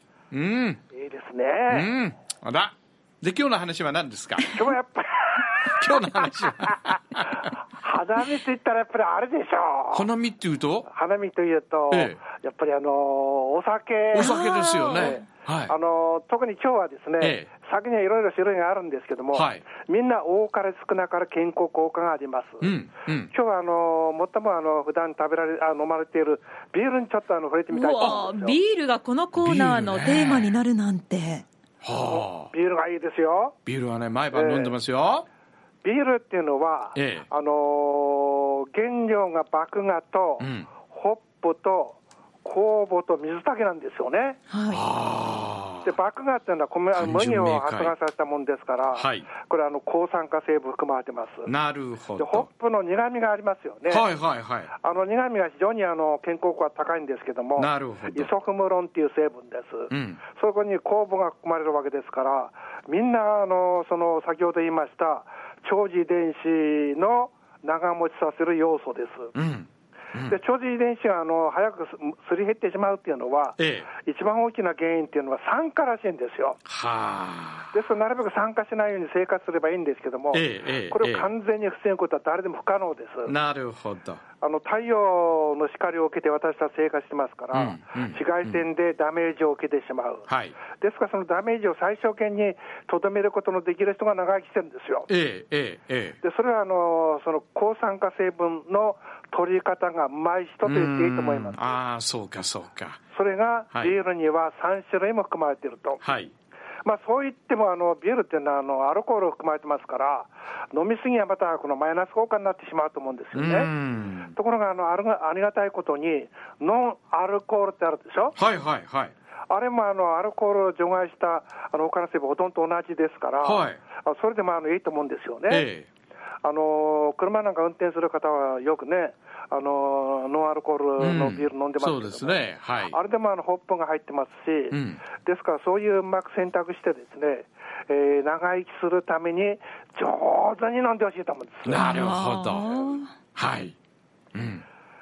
うん、いいですうね、ん、あら。で、今日の話は何です か今日はやっ ぱり、今日の話は。花見って言ったら、やっぱりあれでしょう、花見っていうと花見というと、えやっぱりあのお酒、お酒ですよあね。はいあ。の特に今日はですええね、酒にはいろいろ種類があるんですけども、はいみんな多かれ少なかれ健康効果があります。うん、うん。今日はあの最もあの普段食べられあ飲まれているビールにちょっとあの触れてみうたいと思わうんーですビよ。ールがこのコーナーのテーマになるなんて、はあ。ビールがいいですよ。ビールはね、毎晩飲んでますよ。ビールっていうのは、ええあのー原料が麦芽と、うんホップと酵母と水だけなんですよね。はいあで、麦芽っていうのは米単麦純明を快発芽させたもんですから、はいこれあの抗酸化成分含まれてます。あ。なるほで、ホど。ップの苦味がありますよね。はいはいはい。あの苦味が非常にあの健康効果が高いんですけども、なるほどイソフムロンっていう成分でうす、んそこに酵母が含まれるわけですから、みんなあのその先ほど言いました、長寿遺伝子の長持ちさせる要素です。うん。で長寿遺伝子があの早くすすり減ってしまうっていうのは、ええ。一番大きな原因っていうのは酸化らしいんですよ。はあ。ですからなるべく酸化しないように生活すればいいんですけども、ええええこれを完全に防ぐことは誰でも不可能です。なるほど。あの太陽の光を受けて私たちは生活してますから、うんうん紫外線でダメージを受けてしまう、はい。ですからそのダメージを最小限にとどめることのできる人が長生きしてるんですよ。ええ、ええ、ええ。でそれはあのその抗酸化成分の取り方がうまい人と言っていいと思います。ああ、そうかそうか。それがはいビールには3種類も含まれていると、はい。まあ、そう言ってもあのビールっていうのはあのアルコールを含まれてますから、飲みすぎはまたこのマイナス効果になってしまうと思うんですようね。んところがあのあるがありがたいことに、ノンアルコールってあるでしょ、はいはいはいあれもあのアルコールを除外したあの他の成分、ほとんど同じですから、はいあそれでもあのいいと思うんですよね。えあの車なんか運転する方はよくね、あのノンアルコーえルのビール飲んでますけどそもうですねはいあれでもあのホップが入ってますし、うんですからそういううまく選択してですね、えー長生きするために上手に飲んでほしいと思うんです。なるほどあはい、うん、